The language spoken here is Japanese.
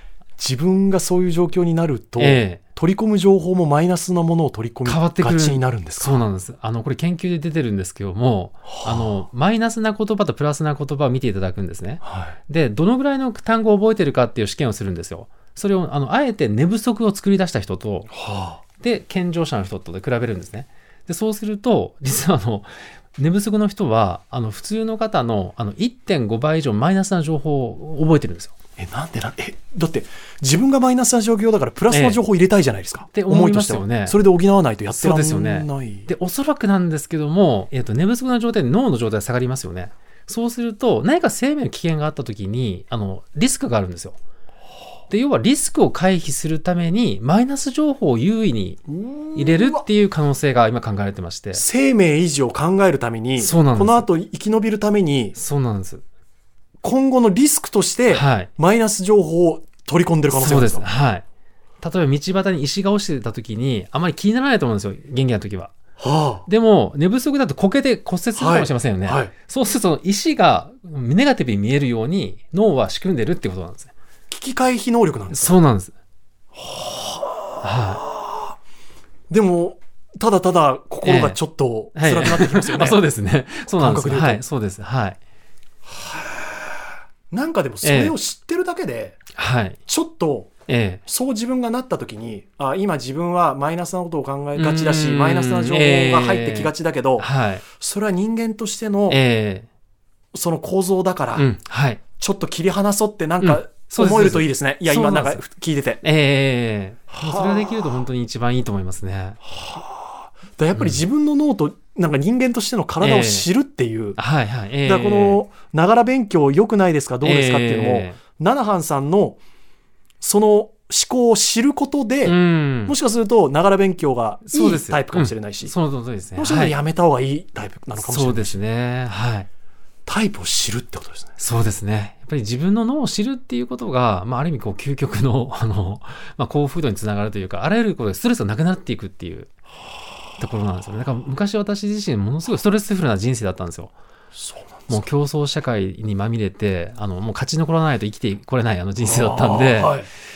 自分がそういう状況になると、ええ取り込む情報もマイナスなものを取り込み変わってくるがちになるんですかそうなんです。あの、これ研究で出てるんですけども、はあの、マイナスな言葉とプラスな言葉を見ていただくんですね。はい。で、どのぐらいの単語を覚えてるかっていう試験をするんですよ。それを、あの、あえて寝不足を作り出した人と、はで健常者の人とで比べるんですね。でそうすると実はあの寝不足の人はあの普通の方のあの1.5倍以上マイナスな情報を覚えてるんですよ。あ、え、なんでなんえ、だって、自分がマイナスな状況だから、プラスの情報を入れたいじゃないですか。ええって思いますよね思いとしてはそれで補わないとやってらんない。そうですよでおそらくなんですけども、えっと寝不足な状態で脳の状態が下がりますよね。そうすると何か生命の危険があった時にあのリスクがあるんですよ。で要はリスクを回避するためにマイナス情報を優位に入れるっていう可能性が今考えられてまして生命維持を考えるために、そうなんですこの後生き延びるために、そうなんです。今後のリスクとして、はい。マイナス情報を取り込んでる可能性そがあるんうでですすかはい例えば道端に石が落ちてた時にあまり気にならないと思うんですよ元気な時ははでも寝不足だと苔で骨折するかもしれませんよあね、はい。そうするとその石がネガティブに見えるように脳は仕組んでるってことなんですね危機回避能力なんです。そうなんですはでも、ただただ心がちょっとい、はい、辛くなってきますよね。あそうですねそうなんで感覚です言うとはいそうですはいなんかでもそれを知ってるだけで、はいちょっと、ええそう自分がなった時に、あ今自分はマイナスなことを考えがちだし、うんマイナスな情報が入ってきがちだけど、はいそれは人間としてのえその構造だから、えうんはいちょっと切り離そうってなんかそうです思えるといいですね。いや、そう今なんなんですか聞いてて。ええはあそれができると本当に一番いいと思いますねだからやっぱり自分の脳と、なんか人間としての体を知るっていう、はいはいええだからこの、ながら勉強良くないですかどうですかっていうのを、えナナハンさんの、その思考を知ることで、えうんもしかすると、ながら勉強がいそうでいすタイプかもしれないし、その通りですね。もしかしたはらいやめた方がいいタイプなのかもしれそなうい。ですね。はい。タイプを知るってことですね。そうですね。やっぱり自分の脳を知るっていうことが、まあ、ある意味、こう、究極の、 あの、まあ、幸福度につながるというか、あらゆることでストレスがなくなっていくっていうところなんですよね。だから、昔私自身、ものすごいストレスフルな人生だったんですよ。そうなんですもうか競争社会にまみれて、あの、もう勝ち残らないと生きてこれないあの人生だったんで、あーはい